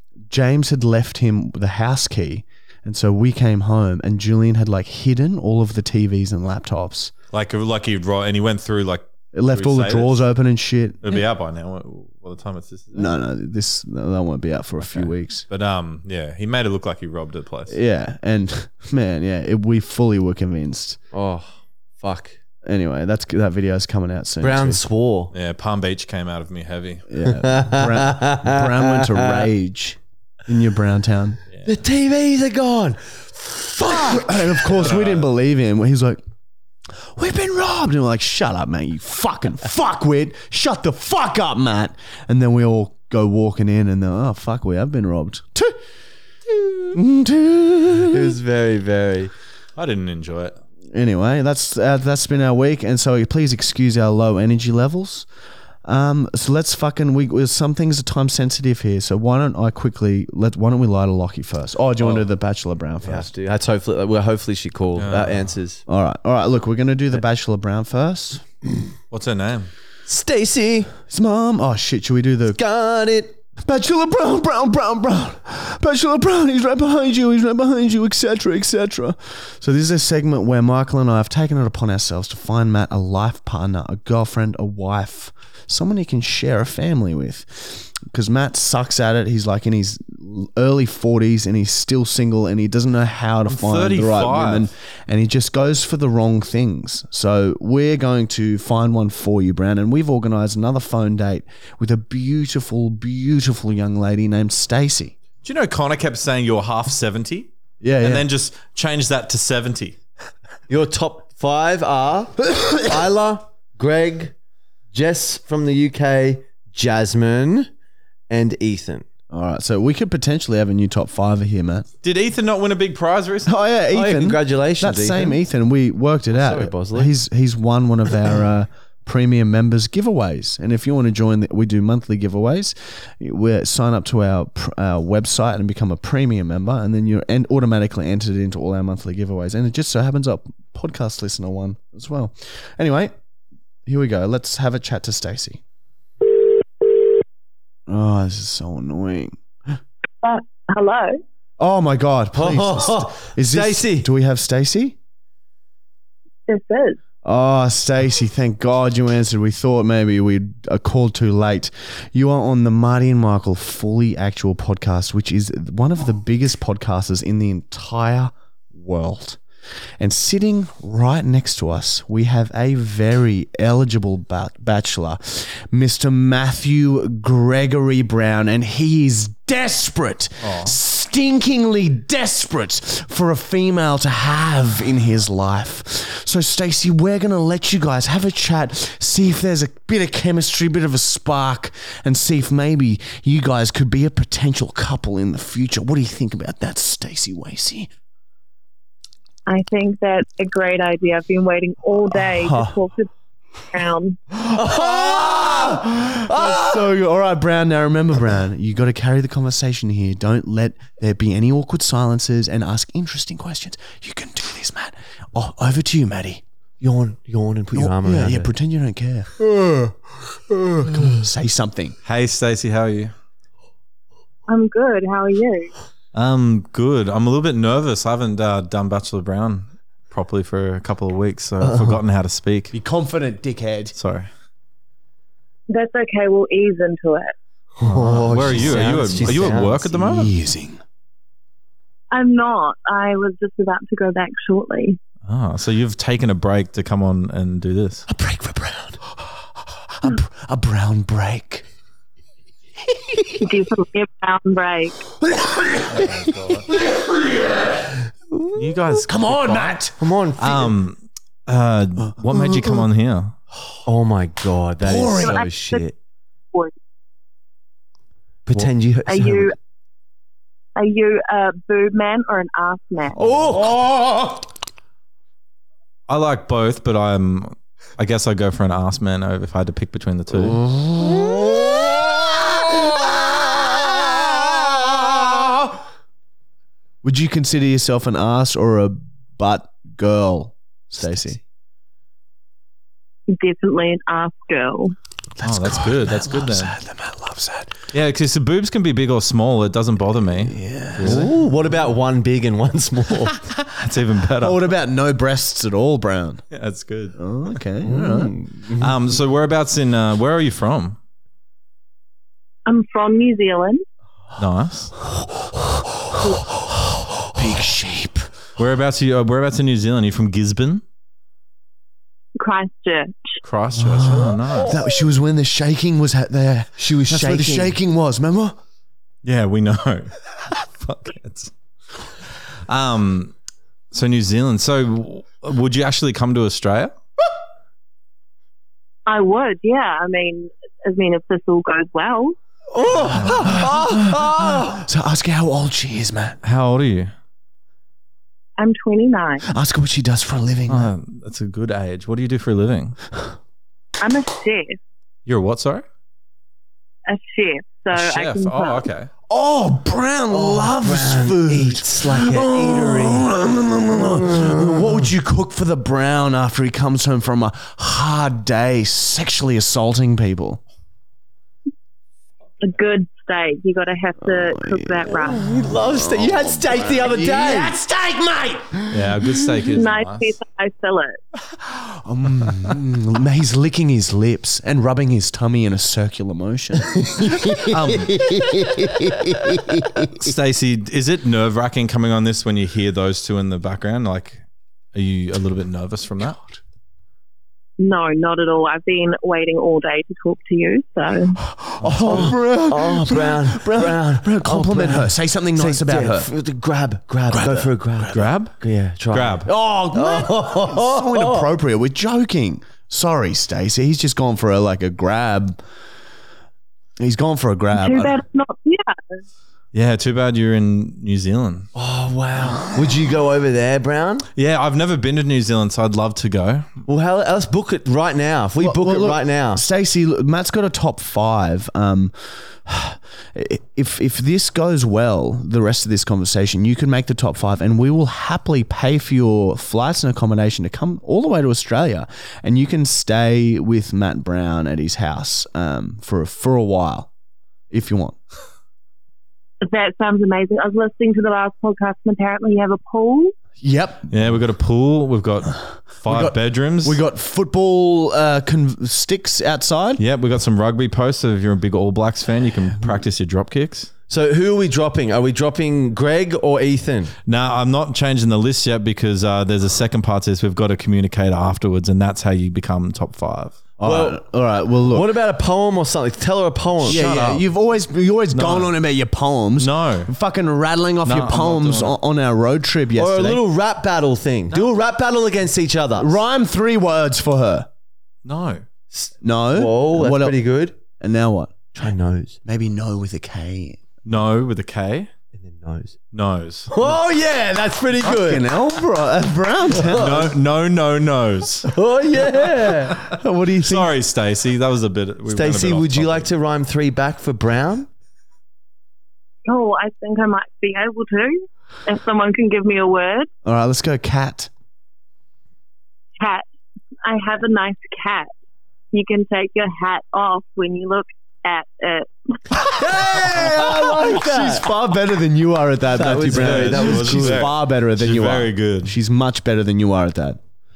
James had left him the house key. And so we came home and Julian had like hidden all of the TVs and laptops. Like, like he ro- and he went through like It left we all the say drawers open and shit. it'll be out by now. By the time it's this, No, no, this no, that won't be out for a few weeks. But um, yeah, he made it look like he robbed a place. Yeah, and man, yeah, it, we fully were convinced. oh, fuck. Anyway, that's that video's coming out soon. Brown swore. Yeah, Palm Beach came out of me heavy. too. yeah, Brown, Brown went to rage in your Brown town, The TVs are gone. Fuck. and of course we didn't believe him. He's like. We've been robbed, and we're like, "Shut up, man! You fucking fuckwit! Shut the fuck up, Matt!" And then we all go walking in, and they're, "Oh fuck, we have been robbed." It was very, very. I didn't enjoy it. anyway, that's uh, that's been our week, and so please excuse our low energy levels. Um, so let's fucking we we- some things are time sensitive here. So why don't I quickly let why don't we lie to Lockie first? Oh, do you want to do the Bachelor Brown Have first? to. That's hopefully. Well, hopefully she called. That answers. All right, all right. Look, we're gonna do the Bachelor Brown first. What's her name? Stacy It's mom. Oh shit, should we do the got it. Bachelor Brown, Brown, Brown, Brown, Bachelor Brown, he's right behind you, he's right behind you, etc., etc. So, this is a segment where Michael and I have taken it upon ourselves to find Matt a life partner, a girlfriend, a wife, someone he can share a family with. Because Matt sucks at it. He's like in his early 40s and he's still single and he doesn't know how to find the right 35. woman and he just goes for the wrong things. So we're going to find one for you, Brown, and we've organised another phone date with a beautiful, beautiful young lady named Stacy. Do you know Connor kept saying you're half seventy, Yeah, and then just changed that to seventy. Your top five are Isla, Greg, Jess from the UK, Jasmine, and Ethan. all right. So we could potentially have a new top fiver here, Matt. Did Ethan not win a big prize recently? Oh yeah, Oh, yeah, Ethan. congratulations, that same Ethan. Ethan. We worked it out. sorry, Bosley. He's he's won one of our. Uh, Premium members giveaways, and if you want to join, the, we do monthly giveaways. We sign up to our, pr- our website and become a premium member, and then you're and automatically entered into all our monthly giveaways. And it just so happens our podcast listener one as well. Anyway, here we go. Let's have a chat to Stacey. Oh, this is so annoying. Uh, hello. Oh my god! Please, is this? Stacey. Do we have Stacey? This is. Oh, Stacey, thank God you answered. We thought maybe we'd uh, called too late. You are on the Marty and Michael Fully Actual podcast, which is one of the biggest podcasters in the entire world. And sitting right next to us, we have a very eligible ba- bachelor, Mr. Matthew Gregory Brown, and he is desperate, stinkingly desperate for a female to have in his life. So, Stacey, we're going to let you guys have a chat, see if there's a bit of chemistry, bit of a spark, and see if maybe you guys could be a potential couple in the future. What do you think about that, Stacey Wasey? I think that's a great idea. I've been waiting all day to talk to Brown. That's so good. All right, Brown. Now remember, Brown, you got to carry the conversation here. Don't let there be any awkward silences and ask interesting questions. You can do this, Matt. Oh, over to you, Maddie. Oh, Yawn, yawn, and put your arm yeah, around yeah. her. Pretend you don't care. Come on, say something. Hey, Stacey, how are you? I'm good. How are you? Um, good. I'm a little bit nervous. I haven't uh, done Bachelor Brown properly for a couple of weeks, so I've forgotten how to speak. Be confident, dickhead. Sorry. That's okay. We'll ease into it. Oh, Where are she you? Are you at- sounds- she are you at work sounds- at the moment? Amazing. I'm not. I was just about to go back shortly. Oh, so you've taken a break to come on and do this. A break for Brown. A, br- a brown break. Definitely a brown break. You guys, Come on, Matt. Come on. fi- um, uh, what made you come on here? oh my god, that is so shit. Pretend you. Are you? Are you a boob man or an ass man? Oh, I like both, but I'm. I guess I go for an ass man over if I had to pick between the two. Would you consider yourself an ass or a butt girl, Stacey? Definitely an ass girl. oh, that's good. That's good then. The Matt loves that. Yeah, because the boobs can be big or small. It doesn't bother me. Ooh, what about one big and one small? That's even better. Oh, what about no breasts at all, Brown? Yeah, that's good. Oh, okay. Um, so whereabouts in? Uh, where are you from? I'm from New Zealand. Nice. Big sheep. Whereabouts are you? Uh, whereabouts in New Zealand? Are you from Gisborne? Christchurch. Christchurch. Oh, nice. That she was when the shaking was ha- there. She was That's where the shaking. shaking was. Remember? Yeah, we know. Fuck it. Um, so New Zealand. So w- would you actually come to Australia? I would, yeah. I mean, I mean, if this all goes well, So ask her how old she is, Matt. How old are you? I'm 29. Ask her what she does for a living. Matt. Oh, that's a good age. What do you do for a living? I'm a chef, You're a what? Sorry, a chef. A So Uh, I chef. can Oh, cook. okay. Oh, Brown loves Brown food. eats like an Oh. eatery. what would you cook for the Brown after he comes home from a hard day sexually assaulting people? A good steak. You got to have to cook that Oh, right. You love steak. You had steak the other day. steak, mate. Yeah, a good steak is Nice nice. piece of I fillet. Mm, he's licking his lips and rubbing his tummy in a circular motion. Um, Stacey, is it nerve wracking coming on this when you hear those two in the background? Like, are you a little bit nervous from that? No, not at all. I've been waiting all day to talk to you, so oh, Brown. Oh, brown, brown, brown. Brown, compliment her. Say something Say- nice about yeah, her. f- grab, grab, go for a grab. Grab, Yeah, try. grab. Oh, Matt, so inappropriate. We're joking. Sorry, Stacey. He's just gone for a like a grab. He's gone for a grab. too I bad it's not here. Yeah, too bad you're in New Zealand. Oh wow. Would you go over there, Brown? Yeah, I've never been to New Zealand, so I'd love to go. Well, how, let's book it right now. If we book well, it look- right now, Uh, Stacey, look, Matt's got a top five. Um, if if this goes well, the rest of this conversation, you can make the top five, and we will happily pay for your flights and accommodation to come all the way to Australia, and you can stay with Matt Brown at his house um, for for a while, if you want. That sounds amazing. I was listening to the last podcast, and apparently you have a pool. Yep, Yeah, we've got a pool. We've got five got- bedrooms. we got football uh, con- sticks outside. Yeah, we got some rugby posts. So if you're a big All Blacks fan, you can practice your drop kicks. so who are we dropping? Are we dropping Greg or Ethan? Now, I'm not changing the list yet because uh, there's a second part to this. We've got to communicate afterwards, and that's how you become top five. All Well- right. all right. Well, look. What about a poem or something? Tell her a poem. yeah, Shut yeah. up. You've always you always gone on about your poems. No. Fucking rattling off No, your I'm not poems doing on, on our road trip Or a yesterday. little rap battle thing. Do a rap battle against each other. Rhyme three words for her. No. No. Whoa, that's what el- pretty good. And now what? Try nose. Maybe no with a K. No with a K. And then nose. Nose. Oh, yeah, that's pretty Fucking good. hell, bro. Uh, Brown town. No, no, no, nose. Oh, yeah. What do you think? Sorry, Stacey. That was a bit. we went a bit Stacey, off would you topic. like to rhyme three back for Brown? Oh, I think I might be able to. If someone can give me a word. All right, let's go cat. Cat. I have a nice cat. You can take your hat off when you look at it. I like that. She's far better than you are at that, That Matthew was Brown. very- that was She's good. far better than She's you very are. good. She's much better than you are at that.